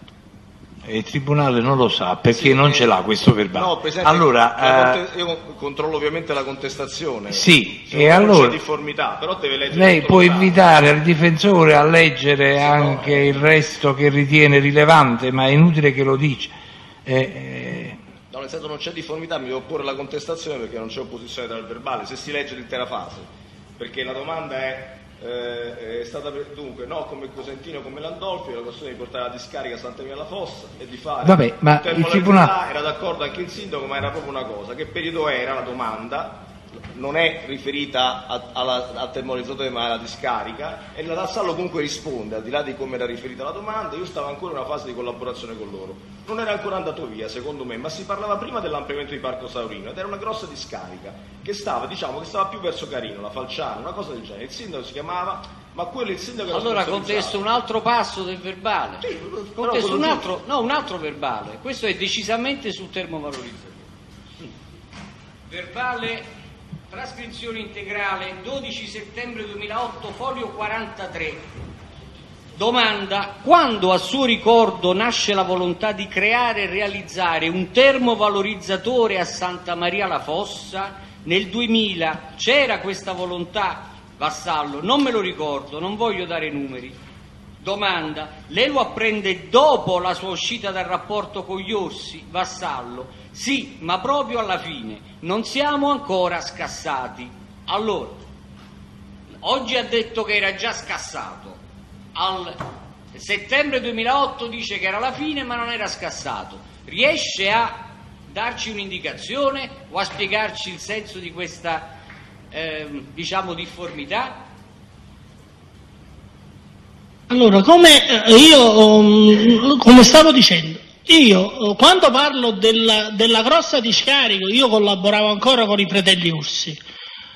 il Tribunale non lo sa perché Sì, non eh, ce l'ha questo verbale. No, Presidente, allora, eh, io controllo ovviamente la contestazione. Sì, Se e allora- difformità, però deve leggere lei può invitare il difensore a leggere anche il resto che ritiene rilevante, ma è inutile che lo dice. Eh, eh, No, nel senso non c'è difformità, mi devo opporre la contestazione perché non c'è opposizione tra il verbale, se si legge l'intera fase. Perché la domanda è, eh, è stata per- dunque no come Cosentino come Landolfi, la questione di portare la discarica a Santa Maria alla Fossa e di fare Vabbè, ma il tribunale- era d'accordo anche il sindaco, ma era proprio una cosa, che periodo era la domanda? Non è riferita a- alla- al termorizzatore ma alla discarica e la Lassallo comunque risponde, al di là di come era riferita la domanda, io stavo ancora in una fase di collaborazione con loro. Non era ancora andato via, secondo me, ma si parlava prima dell'ampliamento di Parco Saurino ed era una grossa discarica che stava, diciamo, che stava più verso Carino, la Falciana, una cosa del genere. Il sindaco si chiamava, ma quello il sindaco era Allora contesto un altro passo del verbale. Sì, Contesto un altro, no, un altro verbale. Questo è decisamente sul termovalorizzatore. Verbale trascrizione integrale 12 settembre 2008, foglio 43. Domanda: quando a suo ricordo nasce la volontà di creare e realizzare un termovalorizzatore a Santa Maria la Fossa? Nel 2000 c'era questa volontà? Vassallo, non me lo ricordo, non voglio dare numeri. Domanda: lei lo apprende dopo la sua uscita dal rapporto con gli orsi? Vassallo: sì, ma proprio alla fine. Non siamo ancora scassati. Allora, oggi ha detto che era già scassato. Al settembre 2008 dice che era la fine, ma non era scassato. Riesce a darci un'indicazione o a spiegarci il senso di questa, ehm, diciamo, difformità? Allora, come eh, io um, come stavo dicendo, io quando parlo della, della grossa discarica, io collaboravo ancora con i fratelli Ursi.